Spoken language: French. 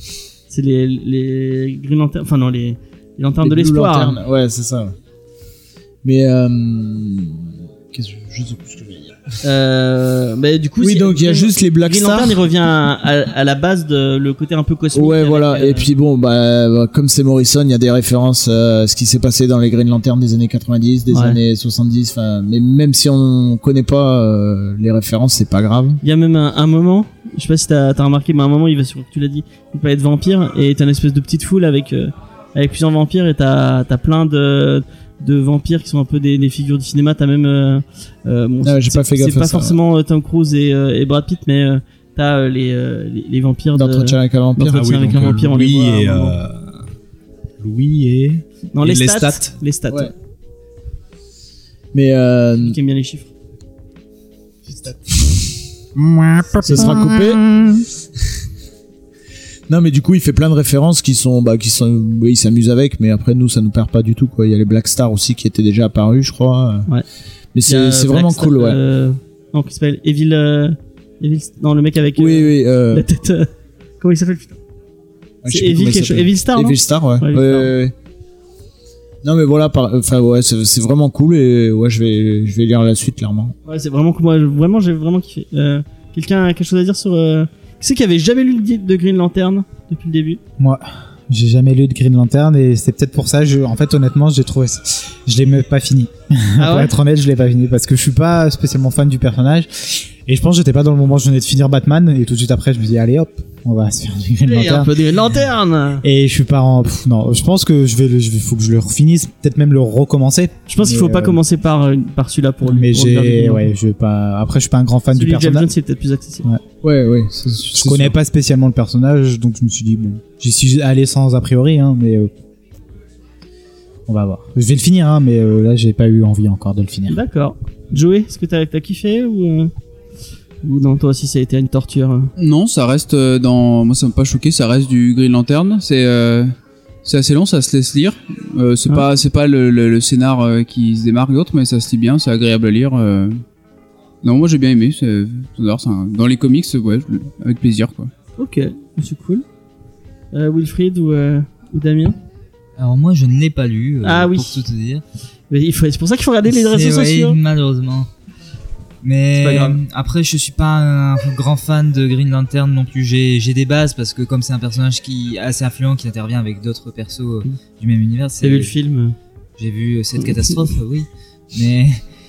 C'est les, les Green Lantern. Enfin, non, les, les lanternes Les de Blue l'espoir. Lantern, Ouais, c'est ça. Mais euh, qu'est-ce que- je sais plus ce que je vais dire. Euh, bah, du coup, Oui, c'est- donc il y a Green- juste les Black Green Stars. Lantern, il revient à, à- à la base de le côté un peu cosmique. Ouais, avec, voilà. euh, Et puis bon, bah, bah, comme c'est Morrison, il y a des références euh, à ce qui s'est passé dans les Green Lantern des années 90, des Ouais. années 70. Enfin, mais même si on connaît pas euh, les références, c'est pas grave. Il y a même un, un moment, je sais pas si t'as as remarqué, mais à un moment, il va sur, tu l'as dit, une palette vampire, et t'as une espèce de petite foule avec, euh, avec plusieurs vampires, et t'as as plein de, de vampires qui sont un peu des, des figures du cinéma. T'as même. euh, euh, bon, Ah, j'ai c'est- pas fait gaffe C'est à pas ça, forcément euh, Tom Cruise et, euh, et Brad Pitt, mais euh, t'as euh, les, euh, les, les vampires de- D'entretien Ah avec un vampire. D'entretien avec un vampire, on les Louis voit à un et, moment. euh, Louis et. Non, et les, les stats, stats. Les stats. Ouais. Mais euh, Qui aime bien les chiffres. ce sera coupé. Non mais du coup il fait plein de références qui sont bah qui sont oui, il s'amuse avec mais après nous ça nous perd pas du tout quoi il y a les Black Stars aussi qui étaient déjà apparus je crois Ouais. Il mais y a c'est c'est Black vraiment Star- cool ouais euh, non, qui s'appelle Evil, euh, Evil. Non, le mec avec euh, oui oui euh, la tête. euh, comment il s'appelle putain Ah, je sais C'est plus comment Evil, il quelque chose- s'appelle. Evil Star, non Evil Star ouais, Ouais, Evil Ouais, Star. ouais, ouais. non mais voilà par- enfin ouais c'est c'est vraiment cool et ouais je vais je vais lire la suite clairement Ouais, c'est vraiment cool. Moi, je- vraiment, j'ai vraiment kiffé. Euh, Quelqu'un a quelque chose à dire sur. Euh... Qui c'est qui avait jamais lu le guide de Green Lantern depuis le début Moi, j'ai jamais lu de Green Lantern et c'est peut-être pour ça. Je, en fait, honnêtement, j'ai trouvé, ça- je l'ai même pas fini. Ah pour ouais être honnête, je l'ai pas fini parce que je suis pas spécialement fan du personnage et je pense que j'étais pas dans le moment. où Je venais de finir Batman et tout de suite après, je me dis allez hop, on va se faire du Green Allez, Un Lantern. peu de Green Lantern Et je suis pas en. pff, non, je pense que je vais, le- je vais, faut que je le refinisse, peut-être même le recommencer. Je pense qu'il Mais, faut pas euh, commencer par, euh, par celui-là pour lui. mais pour lui faire du j'ai, bien. ouais, je vais pas. Après, je suis pas un grand fan Celui du de Jeff personnage. Jones, c'est peut-être plus accessible. ouais ouais c'est- Je c'est connais sûr. pas spécialement le personnage, donc je me suis dit bon, j'y suis allé sans a priori, hein, mais euh, on va voir. Je vais le finir, hein, mais euh, là j'ai pas eu envie encore de le finir. D'accord. Joey, est-ce que t'as t'as kiffé ou. euh, Ou non, toi aussi, ça a été une torture euh Non, ça reste euh, dans. Moi, ça m'a pas choqué. Ça reste du Green Lantern. C'est euh, c'est assez long, ça se laisse lire. Euh, c'est Ouais. pas c'est pas le, le- le scénar euh, qui se démarque d'autres, mais ça se lit bien. C'est agréable à lire. euh. Non, moi j'ai bien aimé. C'est j'adore, c'est un- dans les comics, ouais, je le- avec plaisir quoi. Ok, c'est cool. Euh, Wilfried ou, euh, ou Damien Alors moi je ne l'ai pas lu, euh, Ah oui. pour tout te dire. Mais il faut- C'est pour ça qu'il faut regarder les réseaux C'est- ouais, sociaux. Malheureusement. Mais euh, C'est pas grave. après, je suis pas un grand fan de Green Lantern non plus. J'ai j'ai des bases parce que comme c'est un personnage qui est assez influent, qui intervient avec d'autres persos euh, du même univers, T'as c'est vu le film j'ai vu euh, cette catastrophe, oui. Mais